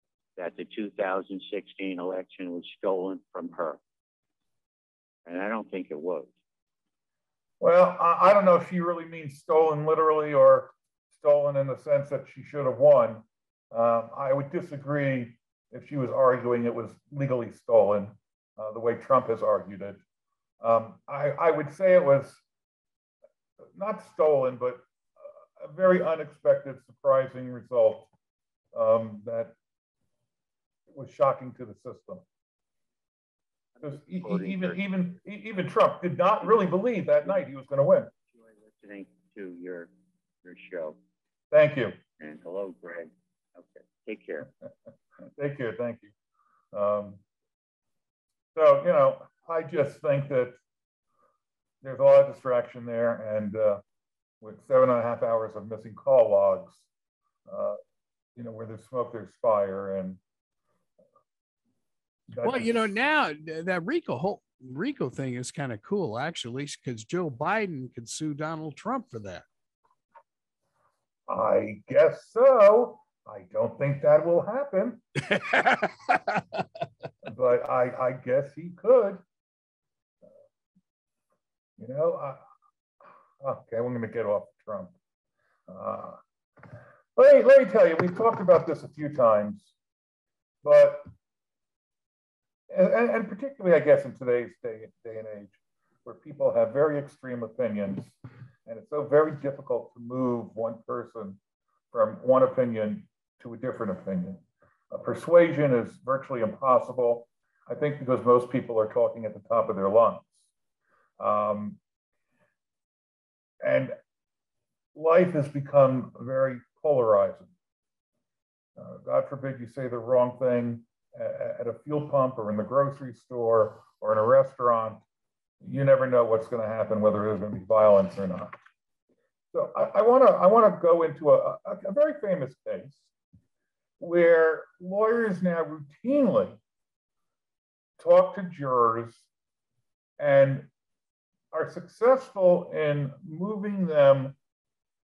that the 2016 election was stolen from her. And I don't think it was. Well, I don't know if she really means stolen literally or stolen in the sense that she should have won. Um, I would disagree if she was arguing it was legally stolen, uh, the way Trump has argued it. Um, I, I, would say it was not stolen, but a very unexpected, surprising result um, that was shocking to the system. Because even even even Trump did not really believe that night he was going to win. Listening to your your show. Thank you. And hello, Greg. Okay, take care. take care. Thank you. Um, so you know, I just think that there's a lot of distraction there, and uh, with seven and a half hours of missing call logs, uh, you know, where there's smoke, there's fire, and well, you know, now that RICO whole RICO thing is kind of cool, actually, because Joe Biden could sue Donald Trump for that. I guess so. I don't think that will happen, but I, I guess he could. You know, I, okay, we're going to get off Trump. Uh, let, me, let me tell you, we've talked about this a few times, but and, and particularly, I guess, in today's day, day and age, where people have very extreme opinions, and it's so very difficult to move one person from one opinion to a different opinion. Uh, persuasion is virtually impossible, I think, because most people are talking at the top of their lungs. Um, and life has become very polarizing. Uh, God forbid you say the wrong thing at a fuel pump or in the grocery store or in a restaurant, you never know what's going to happen, whether there's going to be violence or not. So I want to I want to go into a, a, a very famous case where lawyers now routinely talk to jurors and are successful in moving them